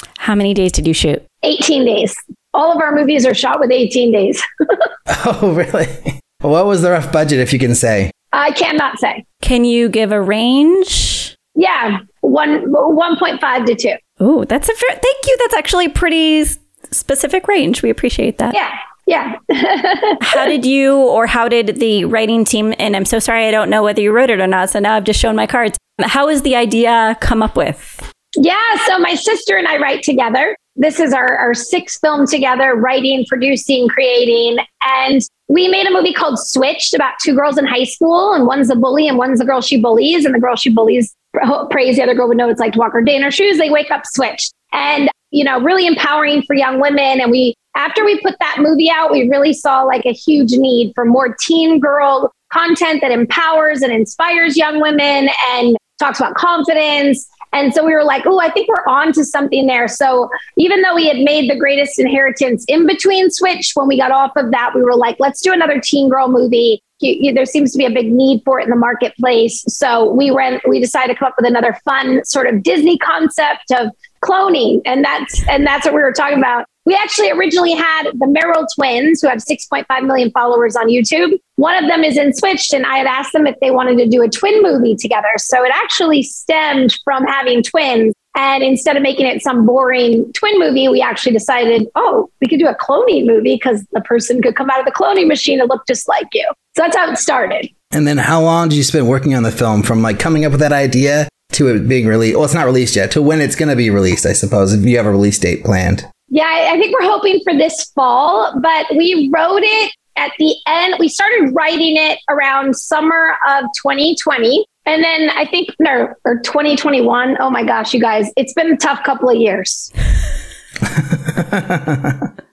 How many days did you shoot? 18 days. All of our movies are shot with 18 days. Oh, really? What was the rough budget, if you can say? I cannot say. Can you give a range? Yeah, one 1.5 to 2. Oh, that's a fair, thank you. That's actually a pretty specific range. We appreciate that. Yeah, yeah. How did you or how did the writing team, and I'm so sorry I don't know whether you wrote it or not, so now I've just shown my cards. How is the idea come up with? Yeah, so my sister and I write together. This is our, our sixth film together, writing, producing, creating. And we made a movie called Switched about two girls in high school, and one's a bully and one's the girl she bullies. And the girl she bullies prays the other girl would know it's like to walk her day in her shoes. They wake up switched. And, you know, really empowering for young women. And we, after we put that movie out, we really saw like a huge need for more teen girl content that empowers and inspires young women and talks about confidence And so we were like, oh, I think we're on to something there. So even though we had made the greatest inheritance in between Switch, when we got off of that, we were like, let's do another teen girl movie. You, you, there seems to be a big need for it in the marketplace. So we went, we decided to come up with another fun sort of Disney concept of cloning. And that's, and that's what we were talking about. We actually originally had the Merrell twins who have 6.5 million followers on YouTube. One of them is in Switched, and I had asked them if they wanted to do a twin movie together. So it actually stemmed from having twins. And instead of making it some boring twin movie, we actually decided, oh, we could do a cloning movie because the person could come out of the cloning machine and look just like you. So that's how it started. And then how long did you spend working on the film from like coming up with that idea to it being released? Well, it's not released yet, to when it's going to be released, I suppose, if you have a release date planned. Yeah, I think we're hoping for this fall, but we wrote it at the end. We started writing it around summer of 2020. And then I think, no, or 2021. Oh my gosh, you guys, it's been a tough couple of years.